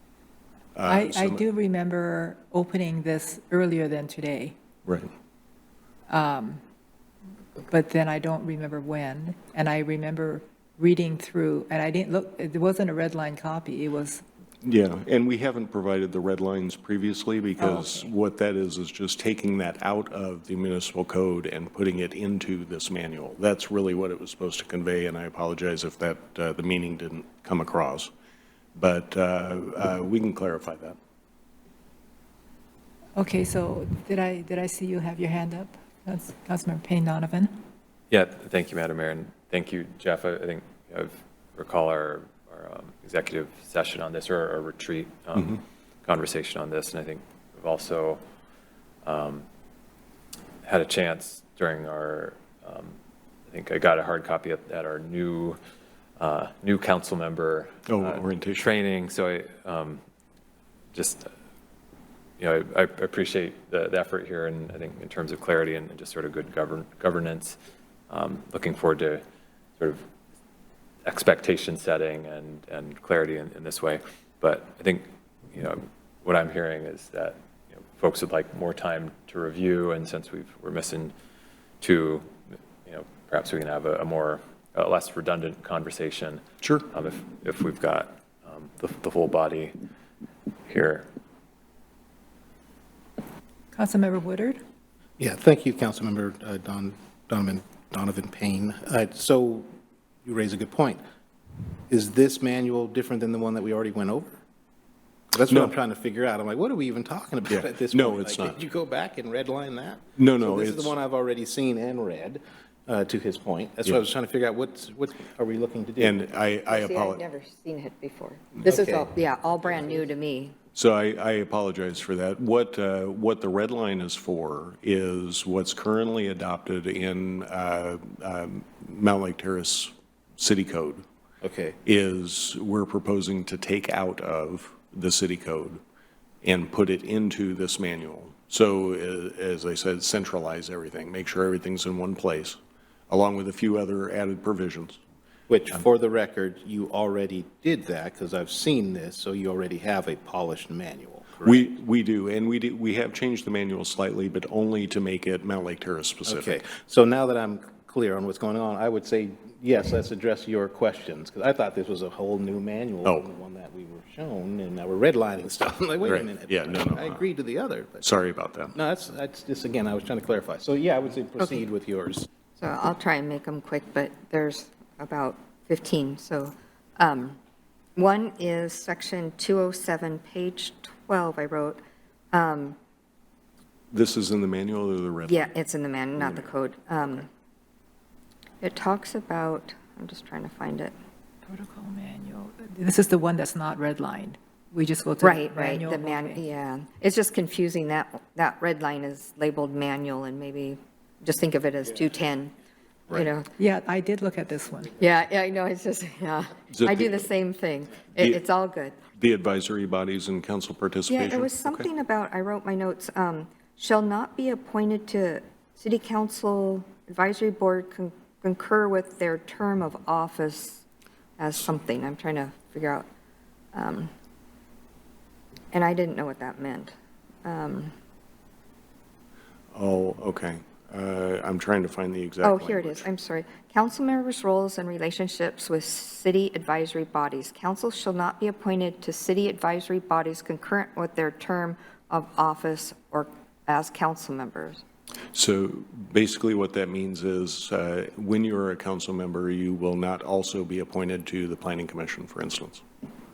uh, I, I some- do remember opening this earlier than today, Right. but then I don't remember when. And I remember reading through, and I didn't look, it wasn't a red line copy, it was, Yeah, and we haven't provided the red lines previously Oh, because what that is, is just taking that out of the municipal code and putting it into this manual. That's really what it was supposed to convey, and I apologize if that, uh, the meaning didn't come across. But uh, uh, we can clarify that. okay, so did I, did I see you have your hand up? That's Councilmember Payne Donovan. Yeah, th- thank you, Madam Mayor, and thank you, Jeff. I I think I recall our, our um, executive session on this, or our retreat Mm-hmm. um, conversation on this, and I think we've also um, had a chance during our, um, I think I got a hard copy at, at our new, uh, new council member. Oh, uh, orientation. Training, so I um, just you know, I I appreciate the the effort here, and I think in terms of clarity and just sort of good govern- governance, um, looking forward to sort of expectation setting and, and clarity in, in this way. But I think, you know, what I'm hearing is that you know, folks would like more time to review, and since we've, we're missing two, you know, perhaps we can have a, a more, a less redundant conversation. Sure. Um, if, if we've got um, the, the full body here. Councilmember Woodard? Yeah, thank you, Councilmember uh, Don Donovan Donovan Payne. Uh, So you raise a good point. Is this manual different than the one that we already went over? That's what No. I'm trying to figure out. I'm like, what are we even talking about Yeah. at this point? No, it's Like, not. Did you go back and redline that? No, So no, This is it's- the one I've already seen and read, uh, to his point. That's Yeah. why I was trying to figure out what's, what are we looking to do? And I, I See, I've apologize. never seen it before. This is Okay. all, yeah, all brand new to me. So I, I apologize for that. What, uh, what the red line is for is what's currently adopted in uh, um, Mount Lake Terrace City Code Okay. is we're proposing to take out of the city code and put it into this manual. So a- as I said, centralize everything, make sure everything's in one place, along with a few other added provisions. Which, Um, for the record, you already did that, because I've seen this, so you already have a polished manual, correct? We, we do, and we do, we have changed the manual slightly, but only to make it Mount Lake Terrace specific. Okay, so now that I'm clear on what's going on, I would say, yes, let's address your questions, because I thought this was a whole new manual Oh. from the one that we were shown, and now we're redlining stuff. I'm like, wait Right. a minute. Yeah, no, no, I uh, agreed to the other, but, Sorry about that. no, that's, that's just, again, I was trying to clarify. So, yeah, I would say proceed with yours. So I'll try and make them quick, but there's about 15, so. um, One is section 207, page 12, I wrote. Um, This is in the manual or the red? Yeah, it's in the man, not the code. Um, It talks about, I'm just trying to find it. Protocol manual. This is the one that's not redlined. We just go to the Right, right, manual. the man, Okay. yeah. It's just confusing, that, that red line is labeled manual, and maybe, just think of it as 210, you know? Yeah, I did look at this one. Yeah, yeah, I know, it's just, yeah, Is it I do the- the same thing. It, the- it's all good. The advisory bodies and council Yeah, participation? it was Okay. something about, I wrote my notes, um, shall not be appointed to city council advisory board con- concur with their term of office as something, I'm trying to figure out. um, And I didn't know what that meant. Um, Oh, okay. Uh, I'm trying to find the exact Oh, here it language. is, I'm sorry. Council members' roles and relationships with city advisory bodies. Council shall not be appointed to city advisory bodies concurrent with their term of office or as council members. So basically what that means is, uh, when you're a council member, you will not also be appointed to the planning commission, for instance,